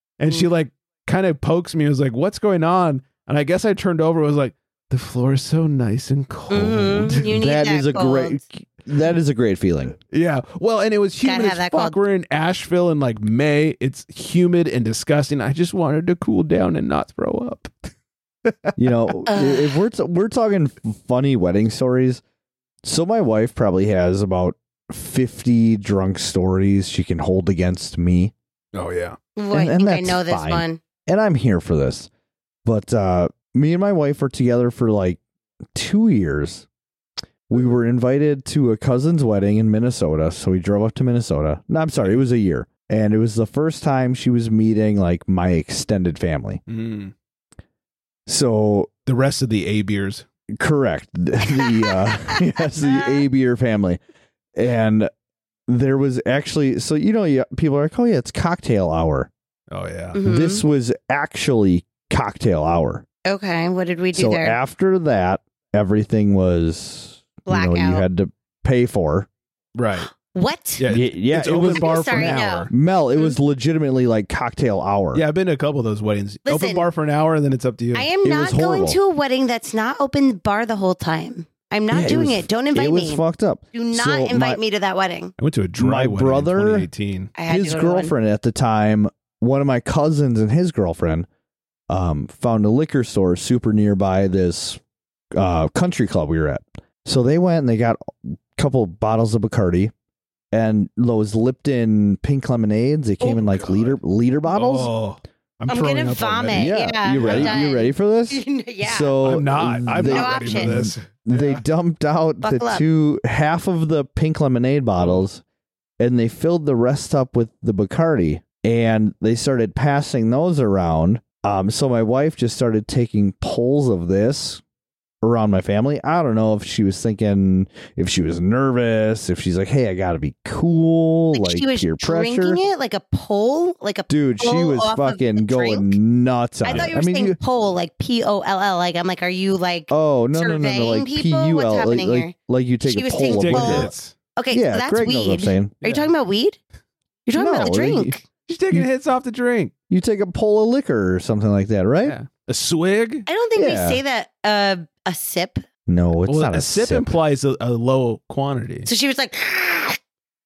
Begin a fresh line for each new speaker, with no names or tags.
and
Mm.
she like kind of pokes me. and was like, "What's going on?" And I guess I turned over. and was like, "The floor is so nice and cold."
Mhm. You need that,
that is a
cold.
great. That is a great feeling.
Yeah. Well, and it was
Gotta
humid
have
as
that
fuck.
cold.
We're in Asheville in like May. It's humid and disgusting. I just wanted to cool down and not throw up.
You know, if we're t- we're talking funny wedding stories, so my wife probably has about fifty drunk stories she can hold against me.
Oh yeah.
Well, I
And- and
think I
that's
know this
fine.
one.
and I'm here for this. But uh, me and my wife were together for like two years. We were invited to a cousin's wedding in Minnesota, so we drove up to Minnesota. No, I'm sorry, it was a year, and it was the first time she was meeting like my extended family. So
Mm. The rest of the A beers.
correct, the uh, yes,
Uh-huh.
the A beer family, and there was actually so you know yeah, people are like oh yeah it's cocktail hour.
Oh yeah.
Mhm.
Uh, This was actually cocktail hour.
Okay, what did we do
so
there?
after that, everything was you know,
Blackout.
You, had to pay for.
Right.
what?
Yeah.
Y- yeah,
it's
it
open
was-
bar for
Sorry,
an
no.
hour.
Mel, it
Mm-hmm.
was legitimately like cocktail hour.
Yeah, I've been to a couple of those weddings.
Listen.
open bar for an hour, and then it's up to you.
I am
It
not
was
going
horrible.
to a wedding that's not open bar the whole time. I'm
Yeah,
not
it
doing
was-
it. Don't invite
it was
me.
fucked up.
do not
so
invite
my-
me to that wedding.
I went to a dry
My
wedding
brother-
in 2018.
I had to
His
go to one.
girlfriend at the time, one of my cousins and his girlfriend, um, found a liquor store super nearby this uh, country club we were at. So they went and they got a couple bottles of Bacardi and those Lipton pink lemonades. They came
Oh,
in like
God.
liter liter bottles.
Oh, I'm,
I'm
throwing
gonna
up already.
vomit. yeah,
you
I'm
ready?
done.
You ready for this?
yeah.
So
I'm not. I'm
Oh, they-
not
No
ready for
option.
this.
they
Yeah.
dumped out
Buckle
the
up.
two half of the pink lemonade bottles and they filled the rest up with the Bacardi and they started passing those around. Um, so my wife just started taking pulls of this around my family. I don't know if she was thinking, if she was nervous, if she's like, hey, I gotta be cool, like,
she was
peer
drinking
pressure.
it like a pole, like a.
Dude, she
pull
was
off of the
fucking going
drink?
nuts on
I thought
it.
you were
I mean,
saying
you,
pole, like P O L L. Like I'm like, are you like?
oh no, no, no, no,
surveying
like P
people?
U
What's
L, like,
happening
like,
here?
like you take
She
a
was
pull
taking
of
Taking
Well,
it.
hits.
okay,
Yeah,
so that's
Greg knows what I'm
weed.
saying.
Are
Yeah.
you talking about weed? You're talking about
No,
the drink.
She's taking
You-
hits off the drink.
You take a pull of liquor or something like that, right?
Yeah. A swig.
I don't think
Yeah.
we say that. Uh, a sip.
No, it's
Well,
not a,
sip,
sip.
implies a, a low quantity.
So she was like,